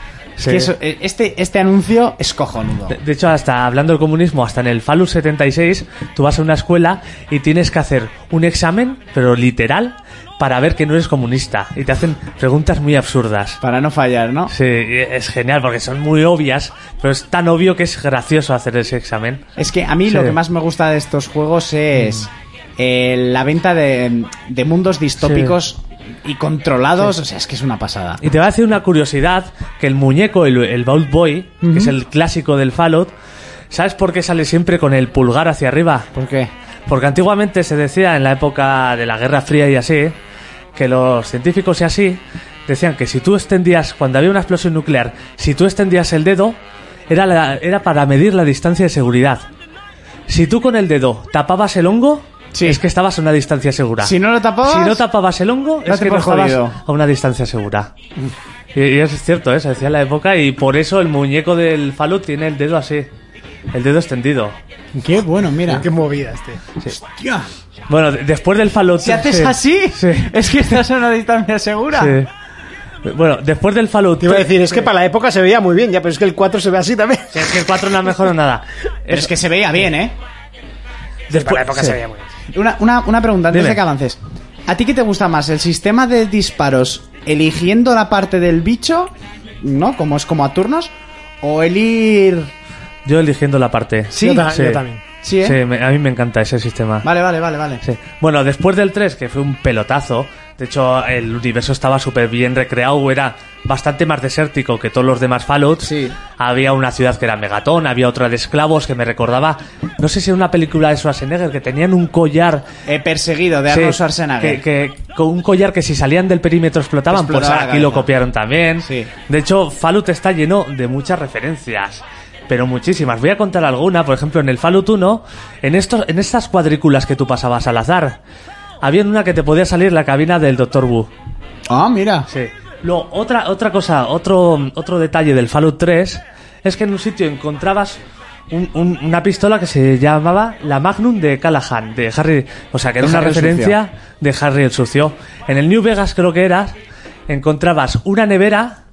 Es Sí. que eso- eh, este este anuncio es cojonudo. De- De hecho, hasta hablando del comunismo, hasta en el Fallout 76, tú vas a una escuela y tienes que hacer un examen, pero literal, para ver que no eres comunista. Y te hacen preguntas muy absurdas. Para no fallar, ¿no? Sí, y es genial porque son muy obvias, pero es tan obvio que es gracioso hacer ese examen. Es que a mí lo Sí. Mm. que más me gusta de estos juegos es eh, la venta de, de mundos distópicos y controlados. O sea, es que es una pasada. Y te va a decir una curiosidad, que el muñeco, el, el Vault Boy, que es el clásico del Fallout, ¿sabes por qué sale siempre con el pulgar hacia arriba? ¿Por qué? Porque antiguamente se decía en la época de la Guerra Fría y así, que los científicos y así decían que si tú extendías, cuando había una explosión nuclear, si tú extendías el dedo, era, la- era para medir la distancia de seguridad. Si tú con el dedo tapabas el hongo, es que estabas a una distancia segura. Si no lo tapabas, Si no tapabas el hongo, no es te que no puedes estabas jodido. a una distancia segura. Y, y eso es cierto, ¿eh? se decía en la época, y por eso el muñeco del Fallout tiene el dedo así, el dedo extendido. Qué bueno, mira. Qué movida este. Hostia. Bueno, de- después del Fallout... Si haces sí. así, es que estás a una distancia segura. Sí. Bueno, después del Fallout... Te iba a decir, es que para la época se veía muy bien, ya, pero es que el 4 se ve así también. Es que el 4 no ha mejorado nada. Pero es que se veía bien, ¿eh? Después, para la época sí. se veía muy bien. Una, una, una pregunta antes Dime. de que avances. ¿A ti qué te gusta más? ¿El sistema de disparos eligiendo la parte del bicho? ¿No? Como es como a turnos. ¿O el ir...? Yo eligiendo la parte. Sí, Yo ta- Sí. yo también. Sí, ¿eh? Sí, me- a mí me encanta ese sistema. Vale, vale, vale, vale. Sí. Bueno, después del 3, que fue un pelotazo, de hecho el universo estaba súper bien recreado, era bastante más desértico que todos los demás Fallouts. Sí. Había una ciudad que era Megatón, había otra de esclavos que me recordaba, no sé si era una película de Schwarzenegger, que tenían un collar... He eh, perseguido de sí, Arnold Schwarzenegger. Que, que- con un collar que si salían del perímetro explotaban, Explotaba pues la aquí lo cabeza. copiaron también. Sí. De hecho, Fallout está lleno de muchas referencias. Pero muchísimas. Voy a contar alguna. Por ejemplo, en el Fallout 1, en, estos, en estas cuadrículas que tú pasabas al azar, había una que te podía salir la cabina del Dr. Wu. Ah, mira. Sí. Luego, otra, otra cosa, otro, otro detalle del Fallout 3 es que en un sitio encontrabas un- un- una pistola que se llamaba la Magnum de Callahan, de Harry. O sea, que era De una Harry el referencia de Harry el Sucio. En el New Vegas, creo que era, encontrabas una nevera